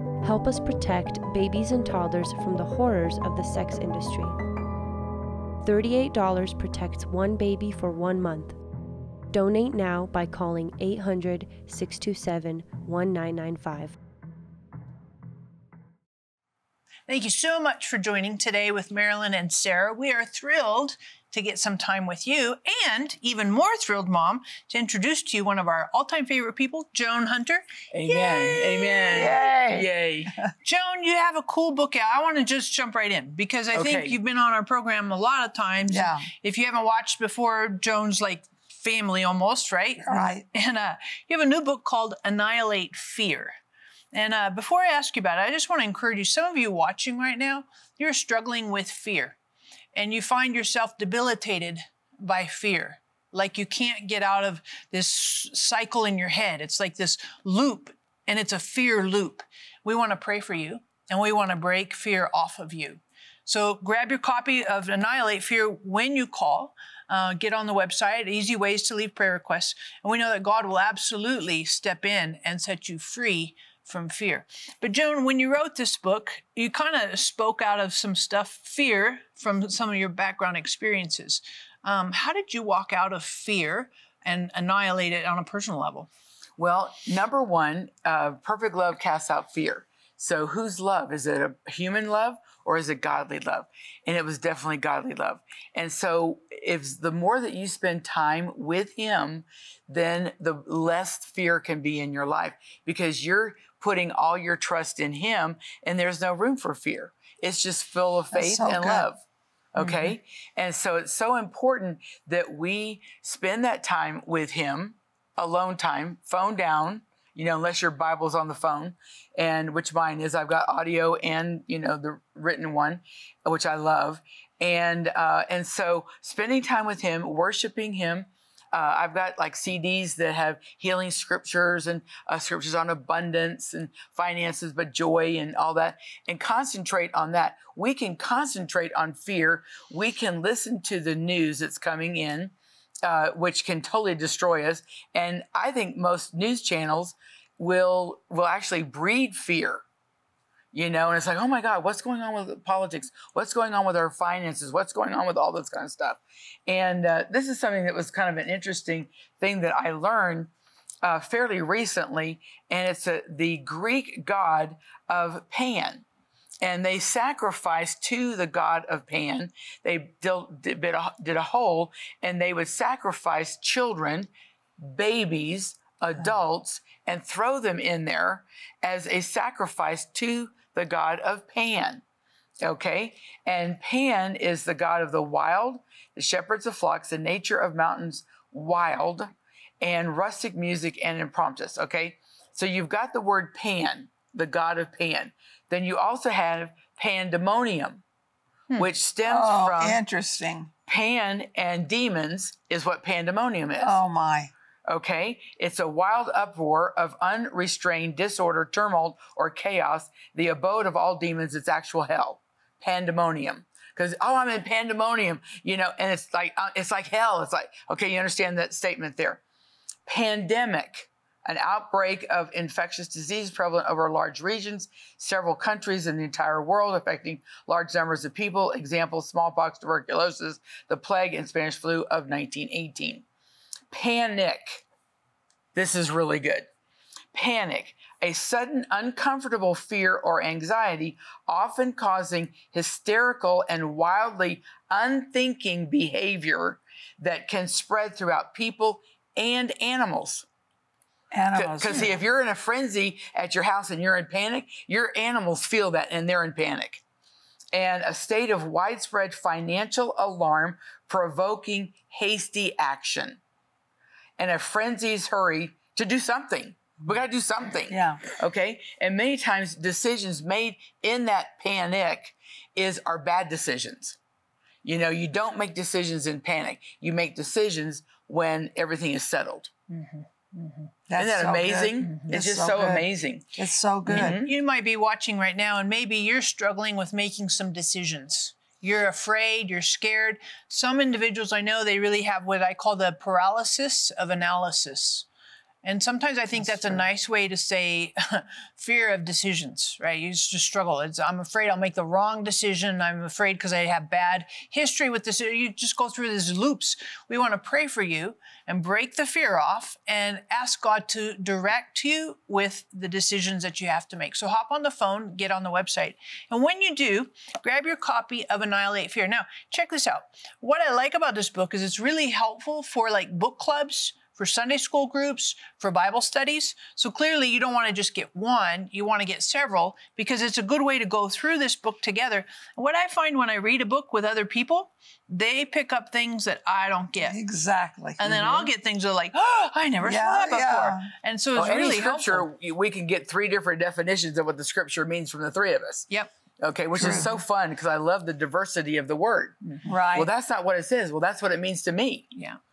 Help us protect babies and toddlers from the horrors of the sex industry. $38 protects one baby for one month. Donate now by calling 800 627 1995. Thank you so much for joining today with Marilyn and Sarah. We are thrilled to get some time with you, and even more thrilled, Mom, to introduce to you one of our all time favorite people, Joan Hunter. Amen. Yay! Amen. Yay! Yay. Joan, you have a cool book out. I want to just jump right in because I think you've been on our program a lot of times. Yeah. If you haven't watched before, Joan's like family almost, right? Right. And uh, you have a new book called Annihilate Fear. And uh, before I ask you about it, I just want to encourage you. Some of you watching right now, you're struggling with fear, and you find yourself debilitated by fear. Like you can't get out of this cycle in your head. It's like this loop, and it's a fear loop. We want to pray for you, and we want to break fear off of you. So grab your copy of Annihilate Fear when you call. Uh, get on the website, easy ways to leave prayer requests. And we know that God will absolutely step in and set you free from fear. But Joan, when you wrote this book, you kind of spoke out of some stuff, fear, from some of your background experiences. Um, how did you walk out of fear and annihilate it on a personal level? Well, number one, uh, perfect love casts out fear. So, whose love? Is it a human love or is it godly love? And it was definitely godly love. And so, if the more that you spend time with Him, then the less fear can be in your life because you're putting all your trust in Him and there's no room for fear. It's just full of faith so and good. love. Okay. And so it's so important that we spend that time with Him, alone time, phone down, you know, unless your Bible's on the phone, and which mine is. I've got audio and, you know, the written one, which I love. And, uh, and so spending time with Him, worshiping Him, Uh, I've got like CDs that have healing scriptures and uh, scriptures on abundance and finances, but joy and all that, and concentrate on that. We can concentrate on fear. We can listen to the news that's coming in, uh, which can totally destroy us. And I think most news channels will will actually breed fear you know, and it's like, oh my God, what's going on with politics? What's going on with our finances? What's going on with all this kind of stuff? And uh, this is something that was kind of an interesting thing that I learned uh, fairly recently, and it's a, the Greek god of Pan. And they sacrificed to the god of Pan. They did a, did a hole, and they would sacrifice children, babies, adults, and throw them in there as a sacrifice to the god of Pan. Okay? And Pan is the god of the wild, the shepherds of flocks, the nature of mountains wild, and rustic music and impromptus. Okay? So you've got the word Pan, the god of Pan. Then you also have pandemonium, hmm. which stems oh, from interesting. Pan and demons is what pandemonium is. Oh my. Okay? It's a wild uproar of unrestrained disorder, tumult, or chaos, the abode of all demons. It's actual hell, pandemonium. Because oh, I'm in pandemonium, you know, and it's like uh, it's like hell. It's like okay, you understand that statement there. Pandemic, an outbreak of infectious disease prevalent over large regions, several countries in the entire world, affecting large numbers of people. Example: smallpox, tuberculosis, the plague, and Spanish flu of 1918 Panic. This is really good. Panic, a sudden uncomfortable fear or anxiety, often causing hysterical and wildly unthinking behavior that can spread throughout people and animals. Animals. Because see, if you're in a frenzy at your house and you're in panic, your animals feel that and they're in panic. And a state of widespread financial alarm provoking hasty action and a frenzied hurry to do something. We got to do something. Yeah. Okay. And many times decisions made in that panic is our bad decisions. You know, you don't make decisions in panic. You make decisions when everything is settled. Mm-hmm. Mm-hmm. Isn't that so amazing? Mm-hmm. It's just so, so amazing. It's so good. Mm-hmm. You might be watching right now, and maybe you're struggling with making some decisions. You're afraid, you're scared. Some individuals I know, they really have what I call the paralysis of analysis. And sometimes I think that's, that's a nice way to say fear of decisions, right? You just struggle. It's, I'm afraid I'll make the wrong decision. I'm afraid because I have bad history with this. You just go through these loops. We want to pray for you and break the fear off and ask God to direct you with the decisions that you have to make. So hop on the phone, get on the website. And when you do, grab your copy of Annihilate Fear. Now, check this out. What I like about this book is it's really helpful for like book clubs for Sunday school groups, for Bible studies. So clearly, you don't want to just get one, you want to get several because it's a good way to go through this book together. And what I find when I read a book with other people, they pick up things that I don't get. Exactly. And then mm-hmm. I'll get things that are like, oh, I never yeah, saw that before. Yeah. And so it's well, really scripture, helpful. We can get three different definitions of what the scripture means from the three of us. Yep. Okay, which True. is so fun because I love the diversity of the word. Right. Well, that's not what it says. Well, that's what it means to me. Yeah.